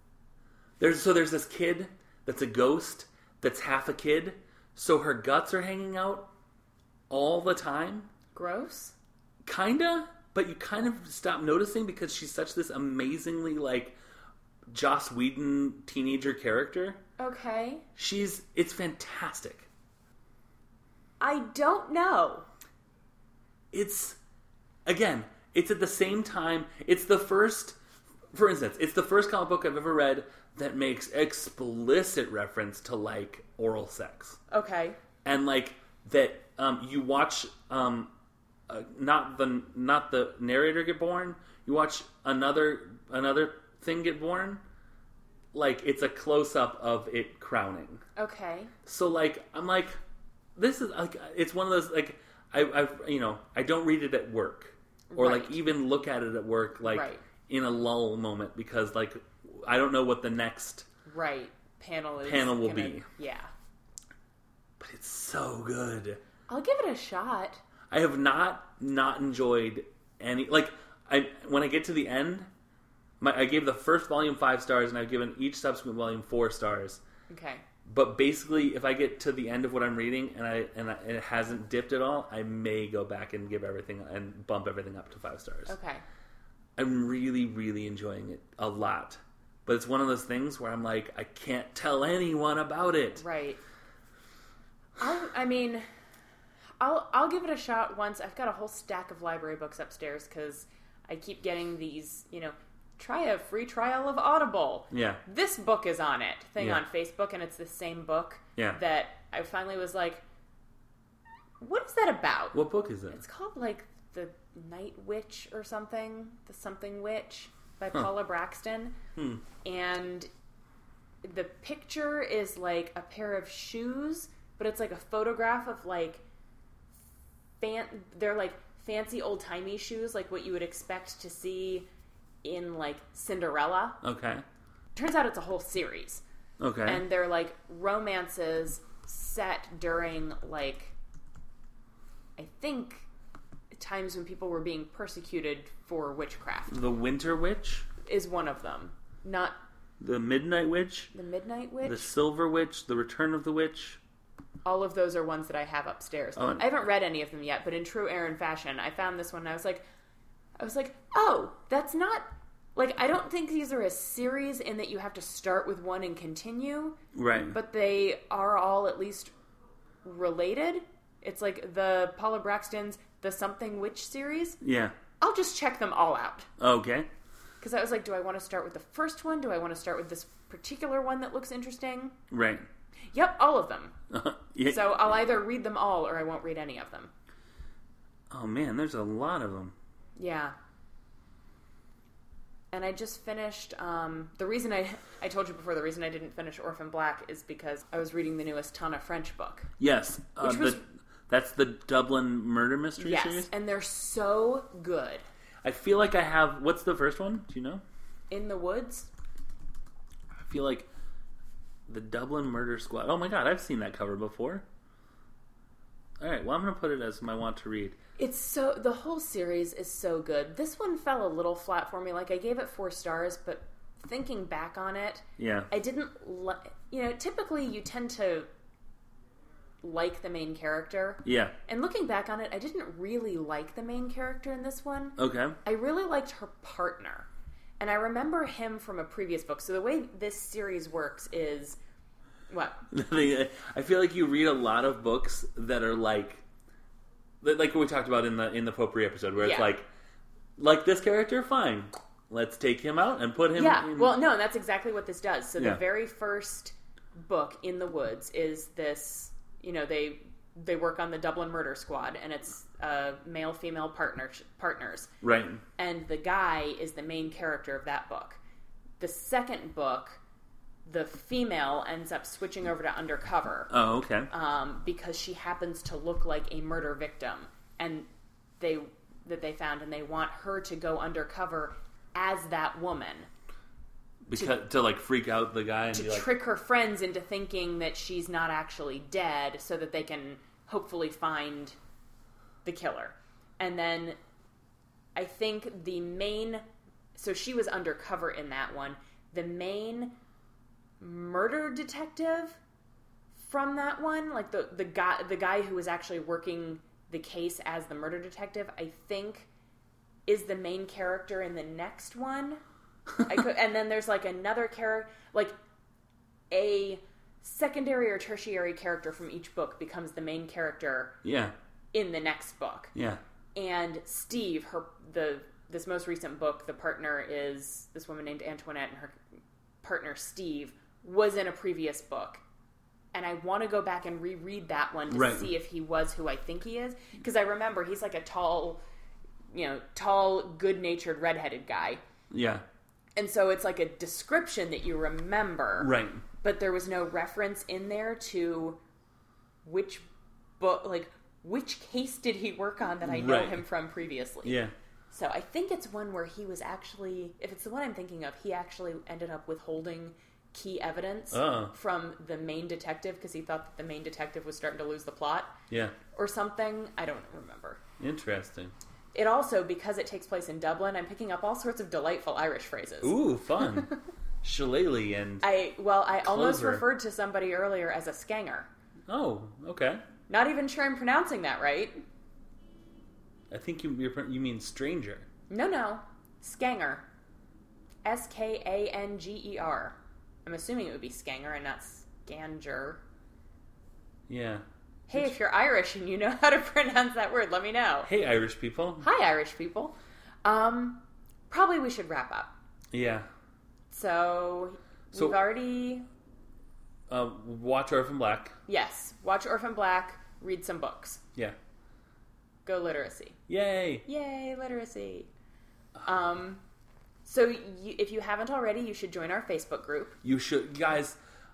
there's so there's this kid that's a ghost that's half a kid, so her guts are hanging out all the time, Gross. kinda. But you kind of stop noticing because she's such this amazingly like Joss Whedon teenager character. Okay. She's it's fantastic. I don't know. it's again it's at the same time it's the first for instance it's the first comic book i've ever read that makes explicit reference to like oral sex Okay. and like that um, you watch um, uh, not the not the narrator get born you watch another another thing get born like it's a close-up of it crowning Okay. so like I'm like, this is like it's one of those like I I you know I don't read it at work or like Right. even look at it at work like Right. in a lull moment because like I don't know what the next Right. Panel is Panel will gonna- be. Yeah. but it's so good. I'll give it a shot. I have not not enjoyed any like I when I get to the end, my, I gave the first volume five stars and I've given each subsequent volume four stars. Okay. But basically, if I get to the end of what I'm reading and I and, I, and it hasn't dipped at all, I may go back and give everything and bump everything up to five stars. Okay. I'm really, really enjoying it a lot. But it's one of those things where I'm like, I can't tell anyone about it. Right. I'll, I mean, I'll I'll give it a shot once. I've got a whole stack of library books upstairs because I keep getting these. You know, try a free trial of Audible. Yeah. This book is on it thing Yeah. on Facebook, and it's the same book. Yeah. That I finally was like, what is that about? What book is it? It's called like the Night Witch or something, the Something Witch by Paula Braxton, and the picture is like a pair of shoes, but it's like a photograph of like fan. They're like fancy old timey shoes, like what you would expect to see in like Cinderella. Okay. Turns out it's a whole series Okay. and they're like romances set during like I think times when people were being persecuted for witchcraft the Winter Witch, is one of them. Not the Midnight Witch, the Midnight Witch. the Silver Witch, the Return of the Witch. All of those are ones that I have upstairs. Oh, and- I haven't read any of them yet, but in true Aaron fashion, I found this one and I was like I was like, "Oh, that's not like I don't think these are a series in that you have to start with one and continue. Right. but they are all at least related. It's like the Paula Braxton's The Something Witch series. yeah. I'll just check them all out. Okay. Because I was like, do I want to start with the first one? Do I want to start with this particular one that looks interesting? Right. Yep, all of them. yeah. So I'll either read them all or I won't read any of them. oh man, there's a lot of them. Yeah. And I just finished. Um, the reason I I told you before the reason I didn't finish Orphan Black is because I was reading the newest Tana French book. Yes. Uh, Which was- the, that's the Dublin murder mystery Yes, series. and they're so good. I feel like I have. What's the first one? Do you know? In the woods? I feel like the Dublin Murder Squad. Oh my god, I've seen that cover before. All right, well I'm gonna put it as my want to read. It's so the whole series is so good. This one fell a little flat for me. Like I gave it 4 stars, but thinking back on it, Yeah, I didn't li- you know, typically you tend to like the main character. yeah, And looking back on it, I didn't really like the main character in this one. okay, I really liked her partner. And I remember him from a previous book. So the way this series works is what? I feel like you read a lot of books that are like, that- like what we talked about in the in the potpourri episode, where it's Yeah. like, like this character, fine, let's take him out and put him. Yeah. in... Well, no, and that's exactly what this does. So Yeah. the very first book in the woods is this. You know, they they work on the Dublin Murder Squad, and it's uh, male female partner partners, right, and the guy is the main character of that book. The second book, the female ends up switching over to undercover oh okay, um, because she happens to look like a murder victim, and they that they found, and they want her to go undercover as that woman because to, like freak out the guy and to be like, trick her friends into thinking that she's not actually dead so that they can hopefully find the killer. And then I think the main so she was undercover in that one. The main murder detective from that one, like the the guy the guy who was actually working the case as the murder detective, I think is the main character in the next one. I could, and then there's like another character, like a secondary or tertiary character from each book becomes the main character yeah, in the next book. yeah, And Steve, her the this most recent book, the partner is this woman named Antoinette, and her partner Steve was in a previous book. And I want to go back and reread that one to Right. see if he was who I think he is, because I remember he's like a tall, you know, tall, good-natured redheaded guy. yeah, And so it's like a description that you remember. right, But there was no reference in there to which book, like, which case did he work on that I know Right. him from previously. yeah, So I think it's one where he was actually, if it's the one I'm thinking of, he actually ended up withholding key evidence Oh. from the main detective because he thought that the main detective was starting to lose the plot Yeah. or something. I don't remember. Interesting. It also, because it takes place in Dublin, I'm picking up all sorts of delightful Irish phrases. Ooh, fun. Shillelagh and I well, I almost Clover. referred to somebody earlier as a scanger. oh, okay. Not even sure I'm pronouncing that right. I think you you're, pro- you mean stranger. No, no, scanger. S K A N G E R. I'm assuming it would be scanger and not scanger. Yeah. Hey, if you're Irish and you know how to pronounce that word, let me know. Hey, Irish people. Hi, Irish people. Um, probably we should wrap up. Yeah. So, So- we've already Uh, watch Orphan Black. yes, watch Orphan Black, read some books, Yeah. go literacy. Yay. Yay, literacy. Um, so you, if you haven't already, you should join our Facebook group. You should, guys.